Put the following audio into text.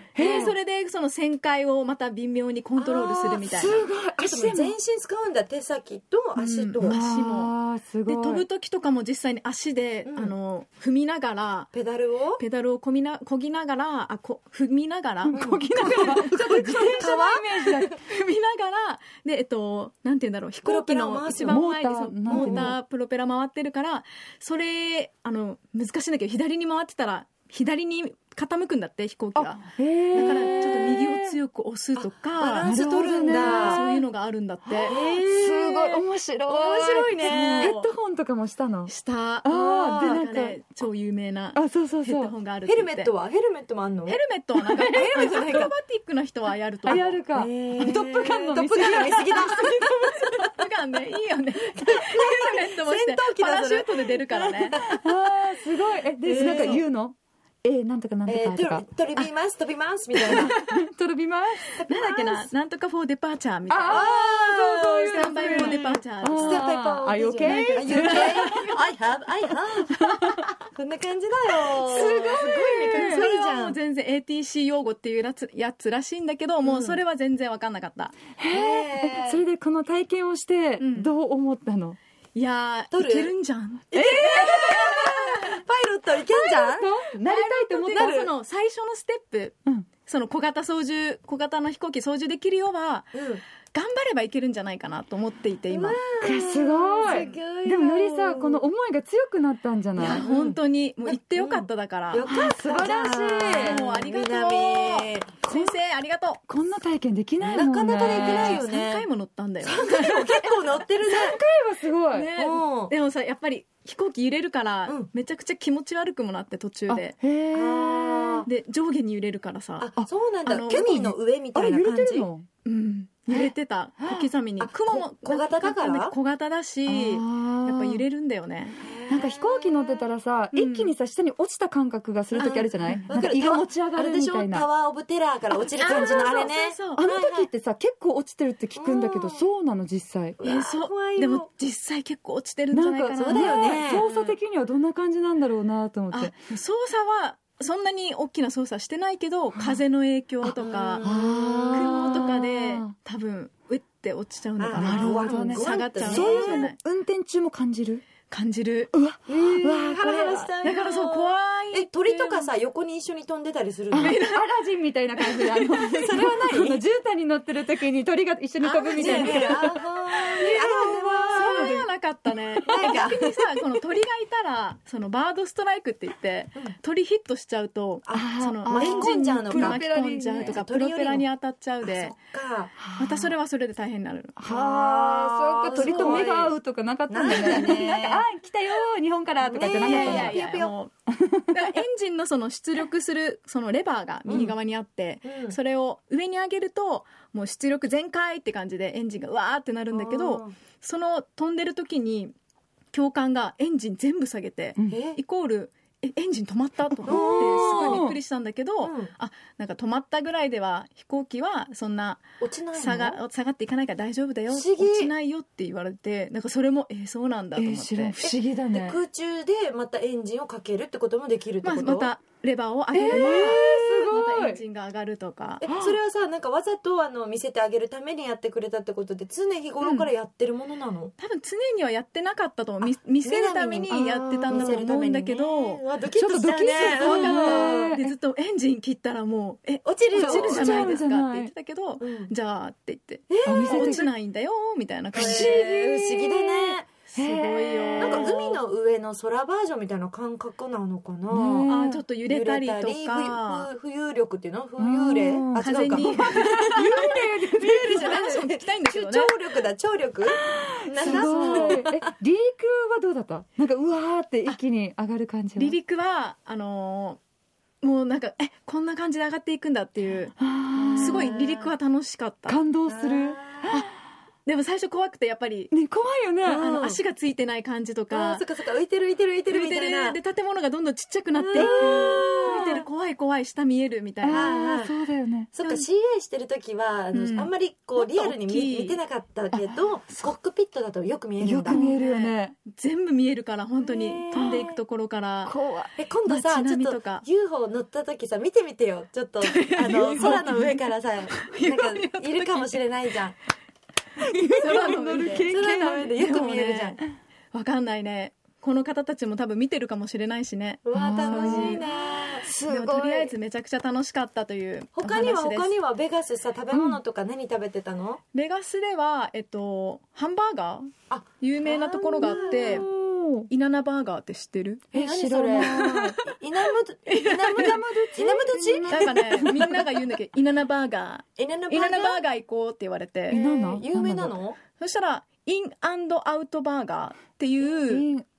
へえでそれでその旋回をまた微妙にコントロールするみたいすなごいちょっ足ともでう全も身使うんだ手先と足と、うんあ足もあーすごでい飛ぶ時とかも実際に足で、うんあの踏みながらペダルをペダルをこみなこぎながらあこ踏みながら、こぎながら川イメージだけど踏みながらでえっとなんて言うんだろう飛行機プロペラの回す一番前にモーターそうなんていモうーのタープロペラ回ってるからそれあの難しいんだけど左に回ってたら左に傾くんだって飛行機がへだーからちょっと右を強く押すとバラかンス取るんだそういうのがあるんだってえすごい面面白い白い面ヘねッドホンとかもしたの下あーーでななんんかかね超有名なあそうそうヘッそドホうンがあるってヘル言っメてットはヘルメットもあんのヘルメットはなんかアクヘルメットないロかバティックな人はやるとあ思うやるかトトップガンのトップガンの見過ぎだトップガンねいいよねヘルメットもして戦闘機パだラそシれュートで出るからねあーすごいええでーなんか言うのえーなんとかなんとえかとかー、と飛びます飛びますみたいなとろびますなんだっけな、なんとかフォーデパーチャーみたいな。ああーそうそういうスタンバイフォーデパーチャあー。ー Are you okay? Are you okay? I have, I have. そんな感じだよ。すごいね。そすごいれじはゃ。もうん全然 ATC 用語っていうやつやつらしいんだけど、もうそれは全然分かんなかった。へーそれでこの体験をしてんどう思ったのいやー、取いるけるんじゃん。えパイロットいけんじゃんなりたいと思っだたからその最初のステップ、うんその小型操縦、小型の飛行機操縦できるようは、頑張ればいけるんじゃないかなと思っていて、今。いいやすごいすごいよでものりさこの思いが強くなったんじゃないや、本当に、もう行ってよかっただから。よかった。素晴らしいもうありがとう南先生、ありがとう。こんな体験できないもんねなかなかできないよね3回も乗ったんだよ。でも結構乗ってるね。すごい、ねうんでもさやっぱり飛行機揺れるから、うんめちゃくちゃ気持ち悪くもなって途中あでへえあで上下に揺れるからさ、あ、そうなんあだ。の海の上みあたれいな揺れ感てじる。のうん、揺れてた小刻みにあ雲もこ小型だからなん小型だしやっぱ揺るれるんだよねなんか飛行機乗ってたらさ、うん一気にさ下に落ちた感覚がする時あるじゃない、うんなんか胃が持ち上がるみたいあれでしょタなワーオブテラーから落ちる感じのあれね。そうあそうの時ってさ結構落ちてるって聞くんだけど、うんそうなの実際そうえそう怖いよでも実際結構落ちてるんじゃないかなかそうだよね操作的にはどんな感じなんだろうなと思ってあ操作はそんなに大きな操作してないけど風の影響とかあ雲とかであ多分うって落ちちゃうのかあななるほどね下がっちゃうーのそういかもうのしれなもい運転中も感じる感じるうわううわハラハラしこたいよだからそう怖いえ鳥とかさ横に一緒に飛んでたりするのアラジンみたいな感じであのそれはないあの絨毯に乗ってる時に鳥が一緒に飛ぶみたいなねえねえあーねそえあーうそれはなかったねなんか逆にさこの鳥がいたらそのバードストライクって言ってうん鳥ヒットしちゃうとあそのあ巻き込んじゃうのプロかペラにじゃうとかプロペラに当たっちゃうあそでっかまたそれはそれで大変になるのはあ、そっか、鳥と目が合うとかなかったんだなよんかねね。なんか、あ、来たよ、日本からとかってなかっいたやんいだやいやぷよぷよもうだからエンジンのその出力するそのレバーが右側にあって、うんそれを上に上げるともう出力全開って感じでエンジンがうわーってなるんだけどその飛んでる時に教官がエンジン全部下げて、うんえイコールえエンジン止まったと思ってすおーごいびっくりしたんだけど、うんあなんか止まったぐらいでは飛行機はそんな落ちないの下が下がっていかないから大丈夫だよ不落思議ちないよって言われてなんかそれもえーそうなんだと思っえーて、知らん不思議だね。空中でまたエンジンをかけるってこともできるってまあ、ことまたレバーを上げれば、すごいまたエンジンが上がるとかえそれはさなんかわざとあの見せてあげるためにやってくれたってことで常日頃からやってるものなの、多分常にはやってなかったと思う見見せるためにやってたんだ見とせるた思うめにんだけど、ねうわドキッとしたちょっとドキッとしねたうんねでずっとエンジン切ったらもう「え落ちるよ落ちるじゃないで落ちちすゃうじゃか」ないって言ってたけどうん「じゃあ」って言ってあ見「落せちてないんだよ」みたいな感じ不で思議不思議だねすごいよなんか海の上の空バージョンみたいな感覚なのかな、ねあーちょっと揺れたりと揺れかたり浮浮浮遊力っていうの浮遊霊うんあ違風うにか幽霊じゃ ない話も聞きたいんだけ超どね力だ超 力なんすだごい。え、離陸はどうだったなんか、うわーって一気に上がる感じは離陸はあのーもうなんかえこんな感じで上がっていくんだっていうあーすごい離陸は楽しかった感動する。でも最初怖くてやっぱり、ね、怖いようあね。んの足がついてない感じとあーかそっかそっか浮いてる浮いてる浮いてるみたいなで建物がどんどんちっちゃくなっていくうん見てる怖い怖い下見えるみたいなああ、そうだよね。そっかうん CA してる時はあの、うんあんまりこうリアルにもっと大き見い見てなかったけどコックピットだとよく見えるよんだく見えるよね。全部見えるから本当にねえ飛んでいくところから怖い。え今度さ街ちょ並みっととか UFO 乗った時さ見てみてよちょっ とあの空の上からさなんかいるかもしれないじゃん空の上で空の上でよく見えるじゃん、でもねわかんないねこの方たちも多分見てるかもしれないしねうわ楽しいねすでもとりあえずめちゃくちゃ楽しかったというお他話にではす他にはベガスさ食べ物とか何食べてたの、ベガスでは、えっと、ハンバーガーあ有名なところがあっておーイナナバーガーって知ってるえ、何知そられない。 イナムドイナムドイナムドチ なんかねみんなが言うんだけどイナナバーガ イナナーイナナバーガガー行こうって言われて、えなんなん有名なのそしたらインアウトバーガーっていうイン